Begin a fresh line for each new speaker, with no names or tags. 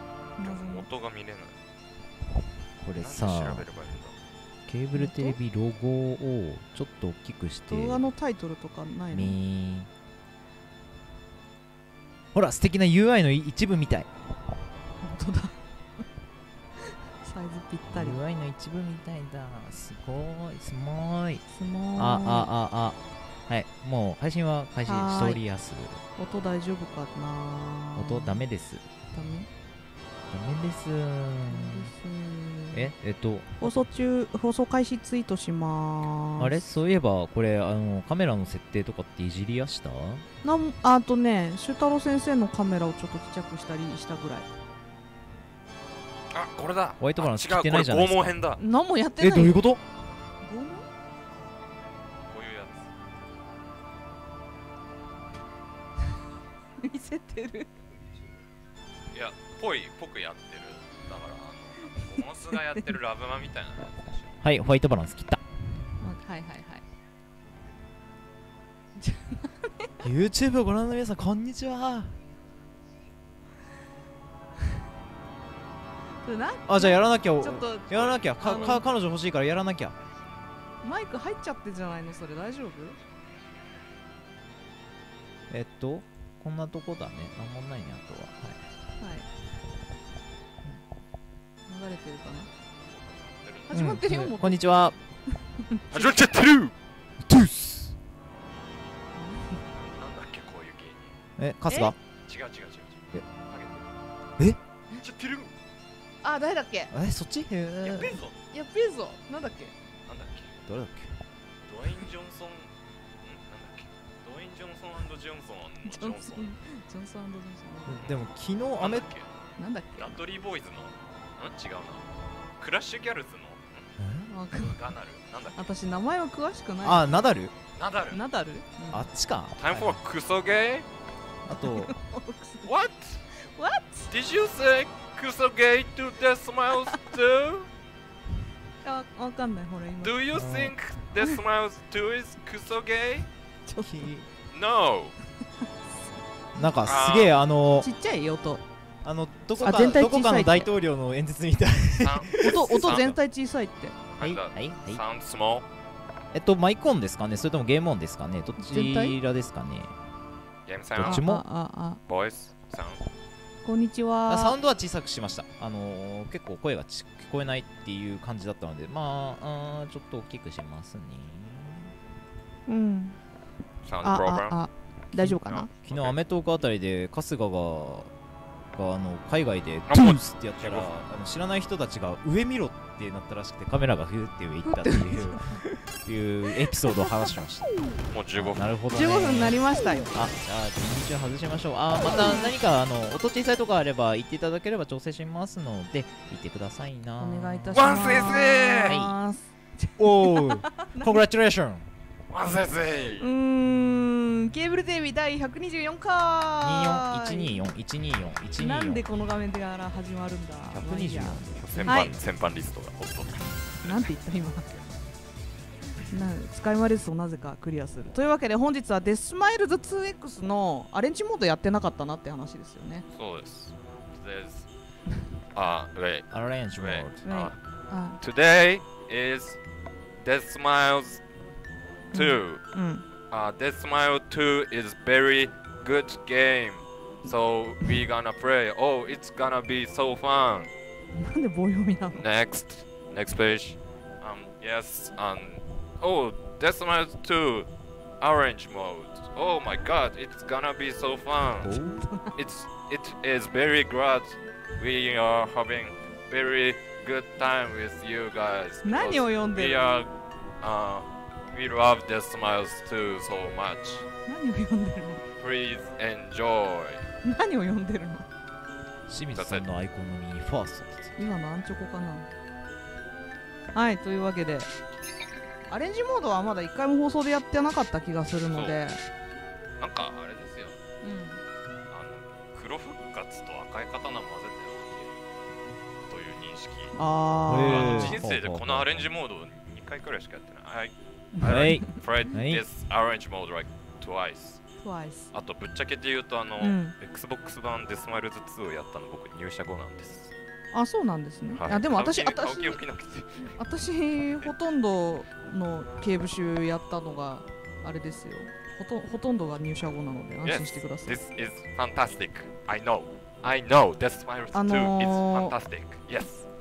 謎の
音が見れない。
これさケーブルテレビロゴをちょっと大きくして
動画のタイトルとかないの？
ほら素敵な UI の一部みたい。
本当だ。サイズぴったり。
UI の一部みたいだ。すごいすごい。
すごい。
ああああはい。もう配信は開始しておりやす
音大丈夫かな？
音ダメです。
ダメ？
ダメです。ええっと
放送中放送開始ツイートしまーす。
あれ？そういえばこれあのカメラの設定とかっていじりやした？
なんあとね修太郎先生のカメラをちょっとちっちゃくしたりしたぐらい。
あこれだ。
ホワイトバランス
あ違う。
切ってないじゃないですか。
これ拷問編だ。
何もやってない
えどういうこと？
せてる。
ついやぽいぽくやってる。だからあのモスがやってるラブマみたいな。やつでしょ
はいホワイトバランス切った。
あはいはいはい。
YouTube をご覧の皆さんこんにちは。
な
あじゃあやらなきゃ。
ちょっと
やらなきゃ。かか彼女欲しいからやらなきゃ。
マイク入っちゃってんじゃないのそれ大丈夫？
えっと？こんなとこだね。なんもないねあとは。はい。
はい。流れてるかな？始まってるよ、
う。ん
もう
こんにちは。
始まっちゃってる。
トゥース。
なんだっけこういう芸
え春日？
人違う違う違う違う。
え？え
ちゃってる。
あ誰だっけ？
えそっち？
やべえぞ。
やっべえぞ。なんだっけ？
なんだっけ？
どれだっ
ドウェイン・ジョンソンジョンソンジョンソン。の
ジ
ジョンソン。
ョンソンジョンソンジョンソ
けでも昨日アメ
なんだっけ？
ンなんだっけ？
ラッドリーボーイズの？ん違うな。クラッシュギャルズの？ガナル。なんだっけ？
私名前は詳しくない。
あナダル？
ナダル。
ナダル、
あっちか
？Time for クソゲ
あと
ー What?
What?
Did you say クソゲー to the smiles too?
あわかんないほら今。
Do you think the smiles too is クソゲ
ちょっと。
ー ?No!
なんかすげえあの
ちっちゃい音。
あのどこか
あ全体
どこか
小さいって。
の大統領の演説みたい。
音音全体小さいって。
はい。はいはい
Sound small?
えっとマイコンですかね？それともゲームオンですかね？ど
全体
ちらですかね
？Game
どっち?も？
あああ。
Voice? Sound?
こんにち
あサウ
は
ンドは小さくしました。あのー結構声がち聞こえないっていう感じだったのでまああーちょっと大きくしますね。
うんあ大丈夫かな？
昨日アメトークあたりで春日ががあの海外で
あ
トゥースってやったらあの知らない人たちが上見ろってなったらしくてカメラがフーって上行ったっていう いうエピソードを話しました。
もう15分。
なるほどね。
15分になりましたよ。
あじゃあ入中外しましょう。あまた何かあの音小さいとこあれば言っていただければ調整しますので言ってくださいな。
お願いいたします。
ワン先生。
は
おお Congratulations!
ワン先生
うーんケーブルテレビ第124回。
24124124124
なんでこの画面から始まるんだ。まあいいや。
先
はい。
般、先般リストがほっと。
なんて言った今な使い回り数をなぜかクリアする。というわけで本日はデスマイルズ 2X のアレンジモードやってなかったなって話ですよね。
そうです。あ、wait,
Arrange mode
あ
あ
Today is Death Smiles
Two. Mm.
Uh, Death Smile 2 is very good game. So we gonna play. Oh, it's gonna be so fun. next, next page. Um, yes. Um, oh, Death Smile 2, Orange mode. Oh my God, it's gonna be so fun. It's it is very glad we are having very good time with you guys.
何を読んでるの We
are uh, we love Death Smiles too so much.
何を読んでる
Please enjoy.
の何を読んでるの？
清水さんのアイコンの右ファースト
今のアンチョコかな？はいというわけでアレンジモードはまだ1回も放送でやってなかった気がするので
なんかあれですよ。
うん
あの黒復活と赤い刀混ぜたようなという認識。
あ
へ
ー
ー
人生でこのアレンジモードを2回くらいしかやってない。
はい。
I tried
はい。
this orange mode like twice.
TWICE
あとぶっちゃけて言うとあの、
うん。
XBOX 版デスマイルズ2をやったの僕入社後なんです、
あそうなんですね、
はい、
あでも私私私ほとんどの警部集やったのがあれですよ。ほとほとんどが入社後なので安心してください、
This is fantastic. I know. I know Death Smiles 2
あのー
is fantastic. Yes